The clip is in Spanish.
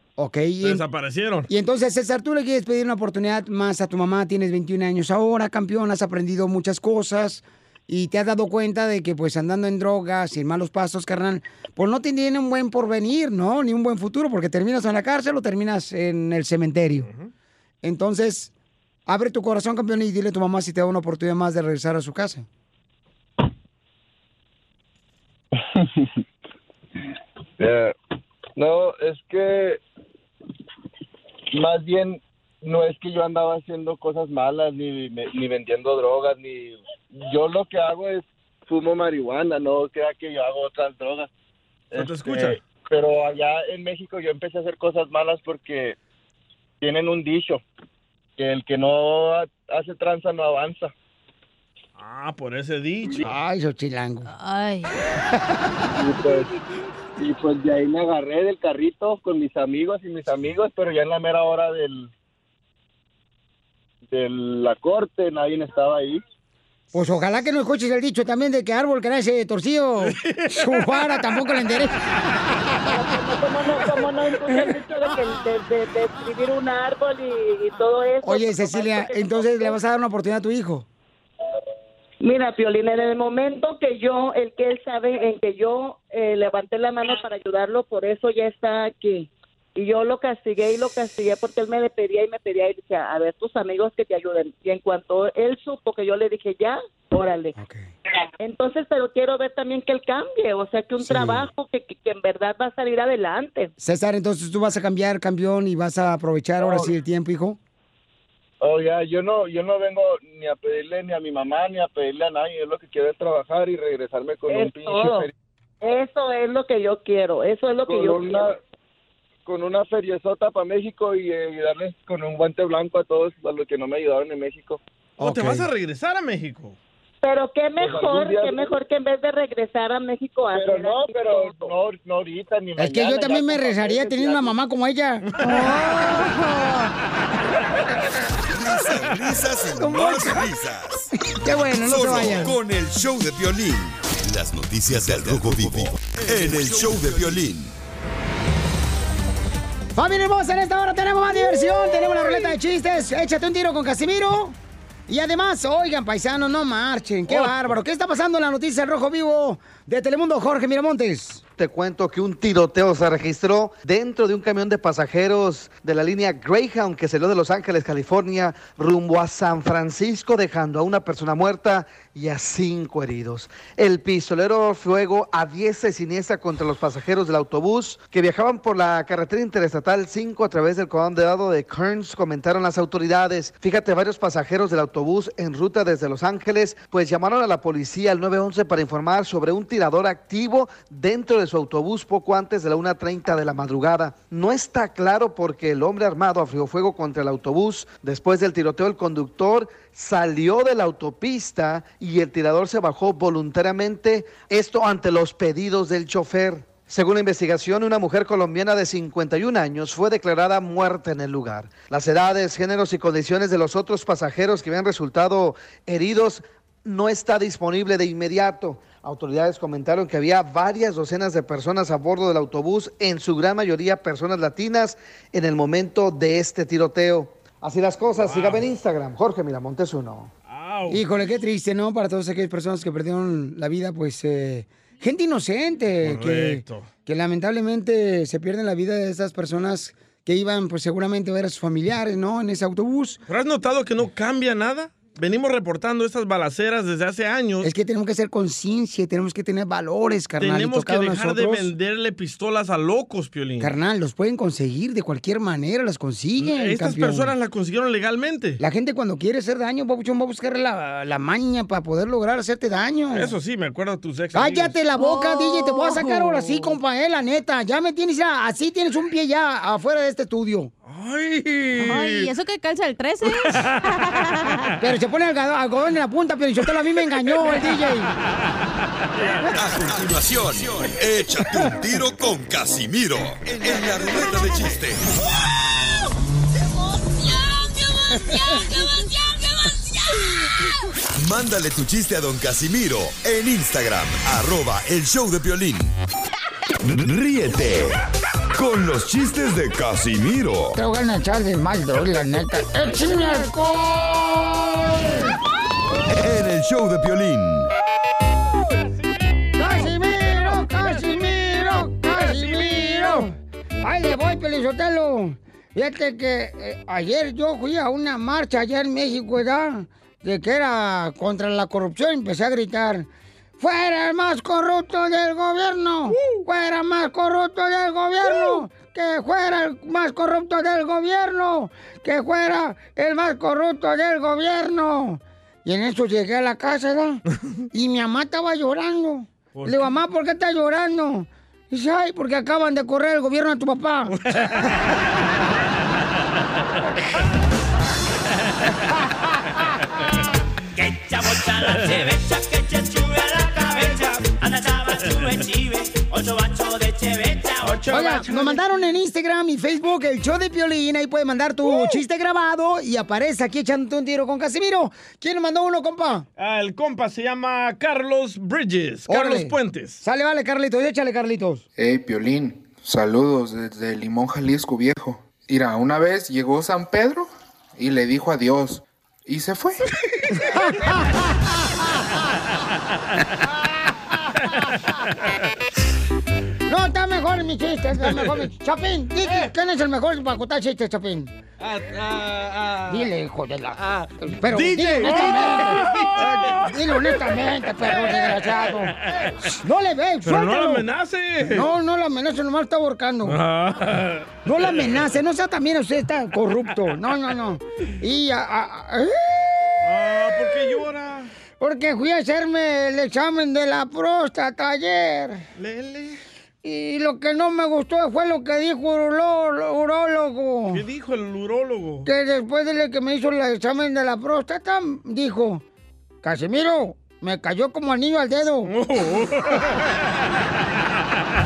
Ok, y, en- Desaparecieron. y entonces, César, tú le quieres pedir una oportunidad más a tu mamá, tienes 21 años ahora, campeón, has aprendido muchas cosas y te has dado cuenta de que pues andando en drogas y en malos pasos, carnal, pues no te tiene un buen porvenir, ¿no? Ni un buen futuro, porque terminas en la cárcel o terminas en el cementerio. Entonces, abre tu corazón, campeón, y dile a tu mamá si te da una oportunidad más de regresar a su casa. Eh, no, es que más bien no es que yo andaba haciendo cosas malas ni, me- ni vendiendo drogas ni yo lo que hago es fumo marihuana, no crea que yo hago otras drogas. No te Este, escucha. Pero allá en México yo empecé a hacer cosas malas porque tienen un dicho que el que no ha- hace tranza no avanza. Ah, por ese dicho. Ay, esos chilangos. Ay. Y pues, y pues de ahí me agarré del carrito con mis amigos y mis amigos, pero ya en la mera hora del de la corte nadie estaba ahí. Pues ojalá que no escuches el dicho también de que árbol que nace torcido, su vara tampoco le endereza. ¿Cómo no, cómo no el dicho de, que, de, de- de escribir un árbol y, y todo eso? Oye, Cecilia, entonces le vas a dar una oportunidad a tu hijo. Mira, Piolín, en el momento que yo, el que él sabe, en que yo eh, levanté la mano para ayudarlo, por eso ya está aquí. Y yo lo castigué y lo castigué porque él me le pedía y me pedía y decía, a ver, tus amigos que te ayuden. Y en cuanto él supo que yo le dije, ya, órale. Entonces, pero quiero ver también que él cambie, o sea, que un trabajo que, que, que en verdad va a salir adelante. César, entonces tú vas a cambiar, campeón, y vas a aprovechar ahora sí el tiempo, hijo. Oh, ya, yo no, yo no vengo ni a pedirle ni a mi mamá ni a pedirle a nadie. Yo lo que quiero es trabajar y regresarme con un pinche Eso es lo que yo quiero, eso es lo que yo una quiero. Con una feriezota para México y eh, y darles con un guante blanco a todos a los que no me ayudaron en México. ¿O te vas a regresar a México? Pero qué algún mejor, día qué mejor que en vez de regresar a México a Pero no, pero no, no ahorita ni Es que yo también me rezaría teniendo una mamá como ella. Risas, risas y más risas. Qué bueno, no se Solo vayan. con el show de violín. Las noticias del Rojo Vivo en el show de violín. Familia hermosa, en esta hora tenemos más diversión, tenemos la ruleta de chistes, échate un tiro con Casimiro. Y además, oigan, paisanos, no marchen, qué Oh. bárbaro. ¿Qué está pasando en la noticia del Rojo Vivo de Telemundo, Jorge Miramontes? Te cuento que un tiroteo se registró dentro de un camión de pasajeros de la línea Greyhound que salió de Los Ángeles, California, rumbo a San Francisco, dejando a una persona muerta y a cinco heridos. El pistolero fuego a diestra y siniestra contra los pasajeros del autobús que viajaban por la carretera interestatal 5 a través del condado de Kearns, comentaron las autoridades. Fíjate, varios pasajeros del autobús en ruta desde Los Ángeles, pues llamaron a la policía al 911 para informar sobre un tirador activo dentro de su autobús poco antes de la 1.30 de la madrugada. No está claro porque el hombre armado abrió fuego contra el autobús. Después del tiroteo, el conductor salió de la autopista y el tirador se bajó voluntariamente, esto ante los pedidos del chofer. Según la investigación, una mujer colombiana de 51 años fue declarada muerta en el lugar. Las edades, géneros y condiciones de los otros pasajeros que habían resultado heridos no está disponible de inmediato. Autoridades comentaron que había varias docenas de personas a bordo del autobús, en su gran mayoría personas latinas, en el momento de este tiroteo. Así las cosas, sígame en Instagram, Jorge Miramontes uno. Híjole, qué triste, ¿no? Para todas aquellas personas que perdieron la vida, pues, eh, gente inocente, que, Correcto. que lamentablemente se pierden la vida de estas personas que iban, pues, seguramente a ver a sus familiares, ¿no? En ese autobús. ¿Pero has notado que no cambia nada? Venimos reportando estas balaceras desde hace años. Es que tenemos que hacer conciencia, tenemos que tener valores, carnal. y Tenemos que dejar de venderle pistolas a locos, Piolín. Carnal, los pueden conseguir de cualquier manera, las consiguen. Estas campeón. personas la consiguieron legalmente. La gente cuando quiere hacer daño, papuchón, va a buscar la, la maña para poder lograr hacerte daño. Eso sí, me acuerdo de tus ex. Cállate la boca, Oh. DJ, te voy a sacar ahora sí, compa, eh, la neta. Ya me tienes, ya, así tienes un pie ya afuera de este estudio. Ay. Ay, eso que calza el 13. Pero se pone algodón, algodón en la punta, pero yo a mí me engañó el DJ. A continuación, échate un tiro con Casimiro en la ruleta de chiste. Mándale tu chiste a don Casimiro en Instagram, arroba el show de violín. Ríete con los chistes de Casimiro Te voy a echar de mal, bro, la neta. ¡Échame alcohol! en el show de violín. ¡Casimiro! ¡Casimiro! ¡Casimiro! ¡Ahí le voy, Pelizotelo! Fíjate que eh, ayer yo fui a una marcha allá en México, ¿verdad? De que era contra la corrupción. Empecé a gritar. ¡Fuera el más corrupto del gobierno! ¡Fuera más corrupto del gobierno! ¡Que fuera el más corrupto del gobierno! ¡Que fuera el más corrupto del gobierno! Y en eso llegué a la casa, ¿verdad? Y mi mamá estaba llorando. Le digo, mamá, ¿por qué estás llorando? Dice, ay, porque acaban de correr el gobierno a tu papá. ocho bacho de chevecha, ocho Oiga, nos mandaron en Instagram y Facebook el show de Piolín. Ahí puedes mandar tu chiste grabado y aparece aquí echándote un tiro con Casimiro. ¿Quién nos mandó uno, compa? Ah, el compa se llama Carlos Bridges. Carlos. Puentes. Sale, vale, Carlitos. Échale, Carlitos. Hey, Piolín, saludos desde Limón, Jalisco, viejo. Mira, una vez llegó San Pedro y le dijo adiós y se fue. No, está mejor mi chiste, está mejor mi Chapín, di que- ¿quién es el mejor para contar chistes, Chapín? Dile, hijo de la... Pero DJ. dile honestamente. Dile honestamente, perro desgraciado. No le ve, Pero no lo amenace. No, no lo amenace, nomás está ahorcando. Ah. No lo amenace, no sea también usted está corrupto. No, no, no. Y... a- Ah, ¿por qué llora? Porque fui a hacerme el examen de la próstata ayer. Lele. Y lo que no me gustó fue lo que dijo el uró- urólogo. ¿Qué dijo el urólogo? Que después de que me hizo el examen de la próstata, dijo, Casimiro, me cayó como anillo al dedo. Muy